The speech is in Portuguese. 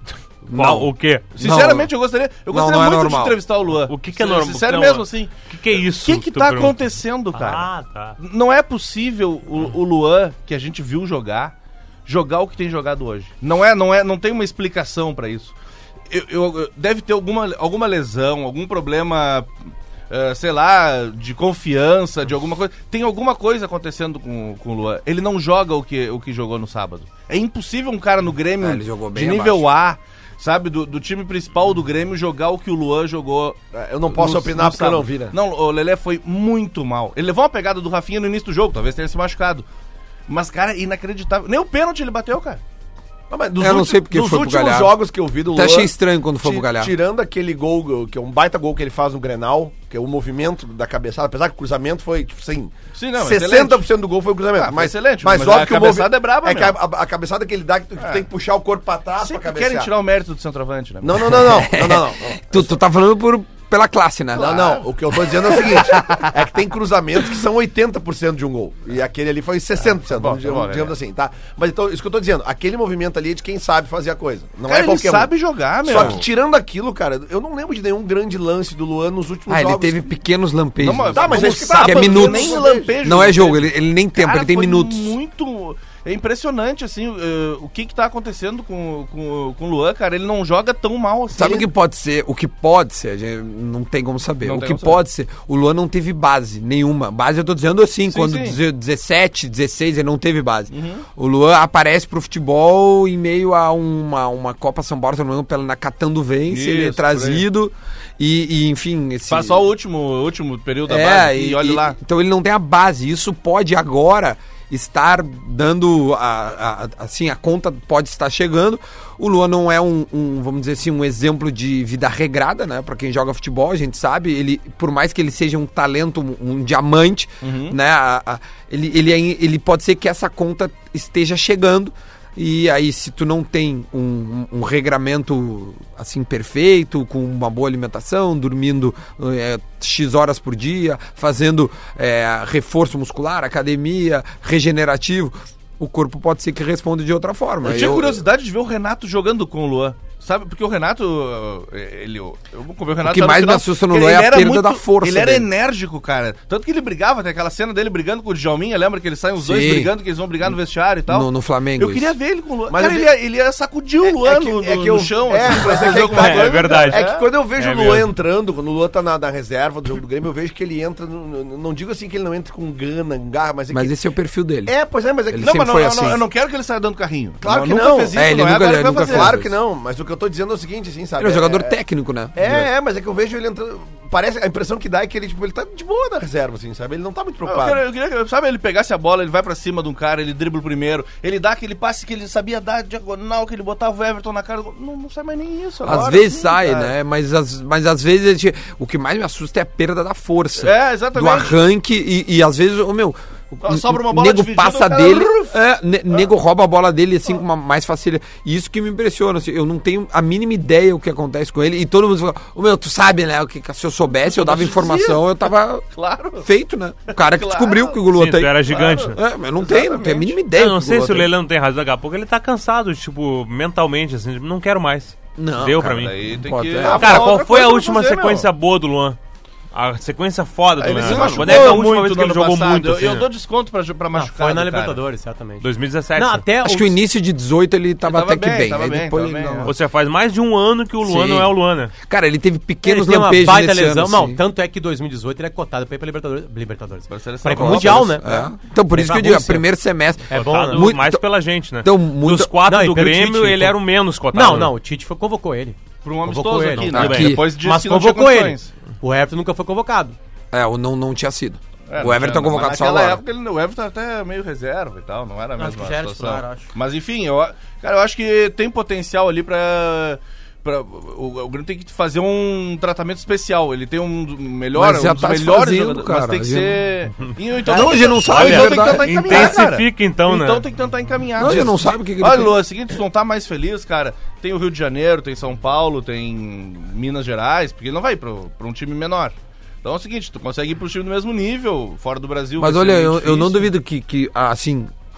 Qual- O quê? Sinceramente, eu gostaria, eu Não, gostaria não é muito de normal. entrevistar o Luan. O que que é Sin- normal? Sério Não, mesmo, é- assim. O que, que é O isso? que que tu tá pergunta? acontecendo, cara? Ah, tá. Não é possível o, o Luan, que a gente viu jogar, jogar o que tem jogado hoje. Não é, não é, não tem uma explicação pra isso. Eu- eu- eu- deve ter alguma, alguma lesão, algum problema, eh, sei lá, de confiança, de alguma coisa. Tem alguma coisa acontecendo com, com o Luan. Ele não joga o que, o que jogou no sábado. É impossível um cara no Grêmio É, ele jogou bem de nível A, sabe, do, do time principal do Grêmio jogar o que o Luan jogou Eu não posso no- opinar no porque eu não sábado. vi, né? Não, o Lelé foi muito mal. Ele levou uma pegada do Rafinha no início do jogo, talvez tenha se machucado. Mas, cara, inacreditável. Nem o pênalti ele bateu, cara. Não, mas dos Eu não ulti- sei porque dos foi pro últimos Galhardo. jogos que eu vi do Até achei estranho quando foi pro ti- Galhardo. Tirando aquele gol, que é um baita gol que ele faz no Grenal, que é o movimento da cabeçada, apesar que o cruzamento foi, tipo assim, Sim, não, 60% do gol foi o cruzamento. Ah, foi mas, excelente, mas, mas óbvio a que o cabeçada movi- é braba É que a, mesmo. a- a cabeçada que ele dá, que tu, tu tem que puxar o corpo pra trás pra Sempre cabecear. querem tirar o mérito do centroavante, né? Não, não, não, não, não, não, não. não. Tu, tu tá falando por, pela classe, né? Não, não, o que eu tô dizendo é o seguinte: é que tem cruzamentos que são 80% de um gol. E aquele ali foi 60%, vamos dizer- tá bom, digamos assim, tá? Mas então, isso que eu tô dizendo, aquele movimento ali é de quem sabe fazer a coisa. Não é Cara, ele qualquer um. sabe jogar, Ah, meu. Só que tirando aquilo, cara, eu não lembro de nenhum grande lance do Luan nos últimos Ah, ele jogos. teve pequenos lampejos. Não, mas- Tá, mas Como é que tá, que é mas minutos. nem um lampejo. lampejo, Não é né? jogo, ele, ele nem tempo, Cara, ele tem foi minutos. muito... É impressionante, assim, eh, o que que tá acontecendo com, com, com o Luan, cara. Ele não joga tão mal assim. Sabe o Ele- que pode ser? O que pode ser, a gente não tem como saber. Não o tem que como saber. pode ser, o Luan não teve base nenhuma. Base eu tô dizendo assim, quando sim. Uhum. deze- 17, 16 ele não teve base. O Luan aparece pro futebol em meio a uma, uma Copa São Paulo, se eu não me engano, pela na Catando Vence, ele é Isso, por aí. trazido e, e, enfim, esse Faz só o último, o último período da é, base e, e, olha e- lá. Então ele não tem a base. Isso pode agora estar dando a, a- assim a conta pode estar chegando o Luan não é um, um, vamos dizer assim um exemplo de vida regrada né Pra quem joga futebol a gente sabe ele por mais que ele seja um talento um, um diamante Uhum. né a- a- ele ele, é in- ele pode ser que essa conta esteja chegando e aí, se tu não tem um, um regramento assim perfeito, com uma boa alimentação, dormindo eh, X horas por dia, fazendo eh, reforço muscular, academia, regenerativo, o corpo pode ser que responda de outra forma. Eu tinha curiosidade de ver o Renato jogando com o Luan. Sabe, porque o Renato, uh, ele, eu como o Renato que tá mais me final, assusta no ele Luan é a era perda da força Ele era dele. enérgico, cara. Tanto que ele brigava, tem aquela cena dele brigando com o Djalminha, lembra que eles saem os dois Sim. brigando, que eles vão brigar no vestiário e tal. eh, No- no Flamengo, Eu queria isso. ver ele com o Luan. Mas cara, eu ele, é- vi- ia- ele ia sacudir o Luan no, no- no chão. É, assim, pra mas é fazer que, alguma tá- coisa. É verdade. É que quando eu vejo É o Luan mesmo. entrando, quando o Luan tá na, na reserva do jogo do Grêmio, eu vejo que ele entra. no- no- não digo assim que ele não entra com gana, com garra, mas é Mas que. esse é o perfil dele. É, pois é, mas é que. Ele Não, sempre mas não, foi eu assim. não- eu não quero que ele saia dando carrinho. Claro que nunca não. fez isso, É, ele não é nunca- agora que ele vai nunca fazer. fez. Claro que não, mas o que eu tô dizendo é o seguinte, assim, sabe? ele é um jogador é, técnico, né? É, é, mas é que eu vejo ele entrando. parece, a impressão que dá é que ele, tipo, ele tá de boa na reserva, assim, sabe? Ele não tá muito Eu preocupado. quero- eu queria que- sabe, ele pegasse a bola, ele vai pra cima de um cara, ele dribla o primeiro, ele dá aquele passe que ele sabia dar diagonal, que ele botava o Everton na cara. Não, não sai mais nem isso agora. Às vezes assim, sai, cara. né? Mas, às- mas às vezes a gente- o que mais me assusta é a perda da força. É, exatamente. Do arranque e, e às vezes, o meu. Ó, o- Ah, sobra uma o bola nego dividida, passa o cara- Ah. dele. É, ne- nego rouba a bola dele assim com uma mais facilidade. E isso que me impressiona. assim, eu não tenho a mínima ideia o que acontece com ele. E todo mundo fala, ô meu, tu sabe, né? O que, se eu soubesse, eu dava informação, eu tava Claro. feito, né? O cara que Claro. descobriu que o Gulua Sim, tem. tu era gigante. né? É, mas não tem, não tenho a mínima ideia. Eu não do que sei Gulua se o tem. Leilão tem razão. Daqui a pouco ele tá cansado, tipo, mentalmente, assim, tipo, não quero mais. Não, Deu cara, pra mim. Daí tem Pode que... ser. Ah, Cara, fala qual outra foi a coisa pra última fazer, meu. sequência boa do Luan? A sequência foda do Ele se Luan. machucou Quando é que a última muito vez que ele ano jogou passado. muito? Eu- assim, Eu né? dou desconto pra, pra Ah, machucado, foi na cara. Libertadores, certamente. 2017. Não, né? até Acho o- que o início de 18 ele tava, Ele tava até que bem, bem. tava aí bem, depois tava ele bem, não- Ou seja, faz mais de um ano que o Luan Sim. não é o Luan, né? Cara, ele teve pequenos Ele tem uma lampejos baita nesse lesão. ano, não, assim. tanto é que 2018 ele é cotado pra ir pra Libertadores. Libertadores. Pra seleção Pra ir pro da Copa, Mundial, né? É. Então, por Ele isso pra que eu digo, é Rússia. primeiro semestre. É bom, Cotado né? Muito- mais pela gente, né? Então, muito- Dos quatro Não, e do pelo Grêmio, Tite, ele então. era o menos cotado. Não, né? não, o Tite foi, convocou ele. Pra um Convocou amistoso ele, aqui, não, né? tá bem. Depois disse Mas que não tinha convocou ele. condições. O Everton nunca foi convocado. É, o não, não tinha sido. É, o não Everton tinha, convocado mas só Naquela agora. época ele, o Everton até é meio reserva e tal, não era a mesma Acho que já era situação. titular, acho. Mas enfim, eu, cara, eu acho que tem potencial ali pra... pra o, o Grêmio tem que fazer um tratamento especial. Ele tem um do- melhor, Mas já um dos tá se melhores fazendo, jogadores, cara, mas tem que já ser... E, então, Não, ele não sabe, então é tem que tentar verdade. encaminhar, cara. né? Intensifica então, né? Então tem que tentar encaminhar. Não, ele não Isso. sabe o que que ele Olha, tem. Lua, é o seguinte, tu não tá mais feliz, cara. Tem o Rio de Janeiro, tem São Paulo, tem Minas Gerais, porque ele não vai pro, pra um time menor. Então é o seguinte, tu consegue ir pro time do mesmo nível, fora do Brasil. Mas vai ser olha, meio eu, eu não difícil. duvido que, que ah, assim,